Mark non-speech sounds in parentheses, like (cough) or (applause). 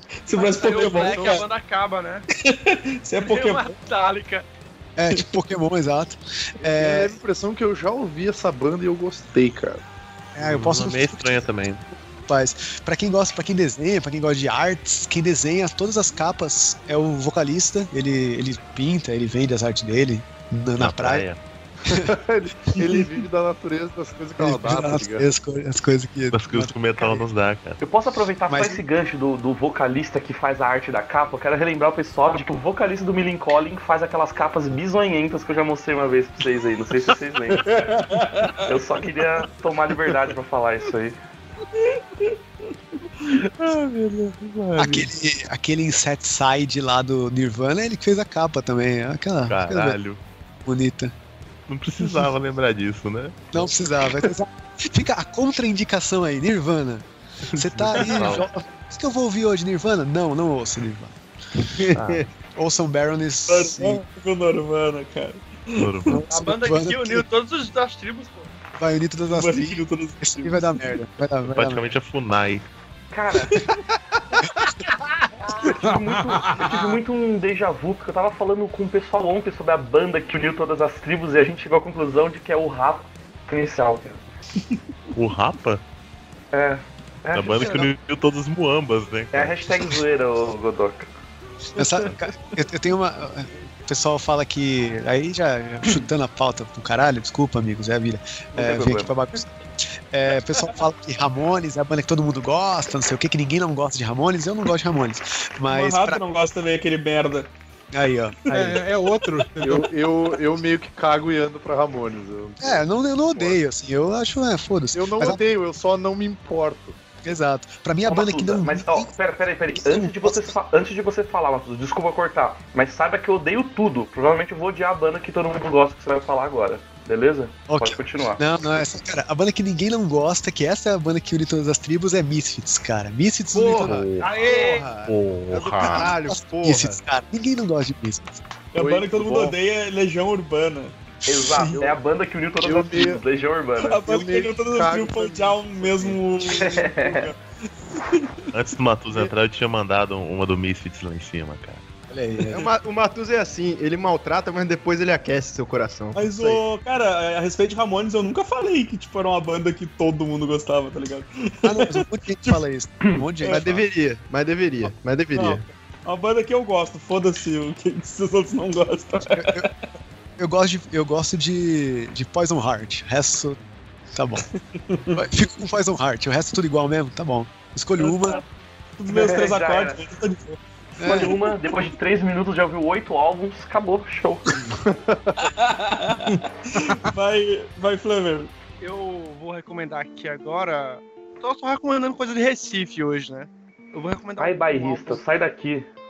Se o Pokémon, Black, a banda acaba, né? (laughs) Você é Pokémon. Pokémon. Metallica. É, tipo Pokémon, (laughs) exato. É É, a impressão que eu já ouvi essa banda e eu gostei, cara. é, eu posso Uma meio estranha também. Rapaz, pra quem gosta, para quem desenha, pra quem gosta de artes, quem desenha todas as capas é o vocalista. Ele, ele pinta, ele vende as artes dele na, na praia. Ele, ele vive da natureza das coisas que ela dá, tá as, ligado? as co- as coisas que. Das coisas que o metal nos dá, cara. Eu posso aproveitar Mas- só esse gancho do, do vocalista que faz a arte da capa? Eu quero relembrar o pessoal de que o vocalista do Millen Collin faz aquelas capas bizonhentas que eu já mostrei uma vez pra vocês aí. Não sei se vocês lembram. (laughs) Eu só queria tomar liberdade pra falar isso aí. Aquele, aquele Inset Side lá do Nirvana, ele que fez a capa também. Aquela, aquela Caralho. bonita. Não precisava lembrar disso, né? Não precisava. Fica a contraindicação aí, Nirvana. Você tá aí. Isso que eu vou ouvir hoje, Nirvana? Não, não ouço Nirvana. (laughs) Ouçam Baroness. sim. Mano, Norvana, cara. Norvana. A banda Nirvana que uniu todos os das tribos, pô. Vai unir todas as tribos. aí vai dar merda. Vai dar, vai dar merda. Praticamente a Funai. Cara. Eu, tive muito, eu tive muito um déjà vu, porque eu tava falando com o pessoal ontem sobre a banda que uniu todas as tribos e a gente chegou à conclusão de que é o rap inicial. cara. O Rapa? É. É A banda que uniu todos os muambas, né? É a hashtag zoeira, Godoka. Ca- eu, eu tenho uma. O pessoal fala que. Aí já, já chutando a pauta do caralho, desculpa, amigos, é a vida. Não É, problema. aqui pra bagunçar. É, o pessoal fala que Ramones é a banda que todo mundo gosta, não sei o que, que ninguém não gosta de Ramones. Eu não gosto de Ramones. Mas. o rato pra- não gosta também aquele merda. Aí, ó. Aí. É, é outro. Eu, eu, eu meio que cago e ando pra Ramones. Eu, É, eu não, eu não odeio, assim. Eu acho, é, foda-se. eu não Mas a- odeio, eu só não me importo. Exato. Pra mim, a Ô, banda que Matusa, não. Mas, ó, pera, pera, pera. aí. Antes de, você, fa- antes de você falar, Matusa, desculpa cortar. Mas saiba que eu odeio tudo. Provavelmente eu vou odiar a banda que todo mundo gosta que você vai falar agora. Beleza? Ok. Pode continuar. Não, não, essa, cara, a banda que ninguém não gosta, que essa é a banda que une todas as tribos, é Misfits, cara. Misfits Porra! Aê! Porra! É do Porra. caralho, porra! Misfits, cara. Ninguém não gosta de Misfits. A Oi, banda que todo mundo bom? odeia é Legião Urbana. Exato. É a banda que uniu todas eu as tribos. Legião (laughs) A Urbana. banda que uniu todas que as tribos foi já um mesmo. (laughs) Antes do Matus entrar, eu tinha mandado uma do Misfits lá em cima, cara. Olha aí. É, o Ma- o Matus é assim, ele maltrata, mas depois ele aquece seu coração. Mas, o cara, a respeito de Ramones, eu nunca falei que tipo, era uma banda que todo mundo gostava, tá ligado? Ah, não, mas um monte de gente (laughs) fala isso. Um monte de gente. Mas deveria, mas deveria, mas deveria. Não, é uma banda que eu gosto, foda-se o que (laughs) se os outros não gostam. Eu gosto de, eu gosto de, de Poison Heart. O resto. Tá bom. Fico com Poison Heart. O resto é tudo igual mesmo? Tá bom. Escolho uma. Os meus três (laughs) acordes, tô de boa. Escolhe uma, depois de 3 minutos já ouviu 8 álbuns, acabou, show. (laughs) Vai, vai, Flamer. Eu vou recomendar aqui agora. Tô só recomendando coisa de Recife hoje, né? Eu vou recomendar. Ai, um bairrista, álbum. sai daqui.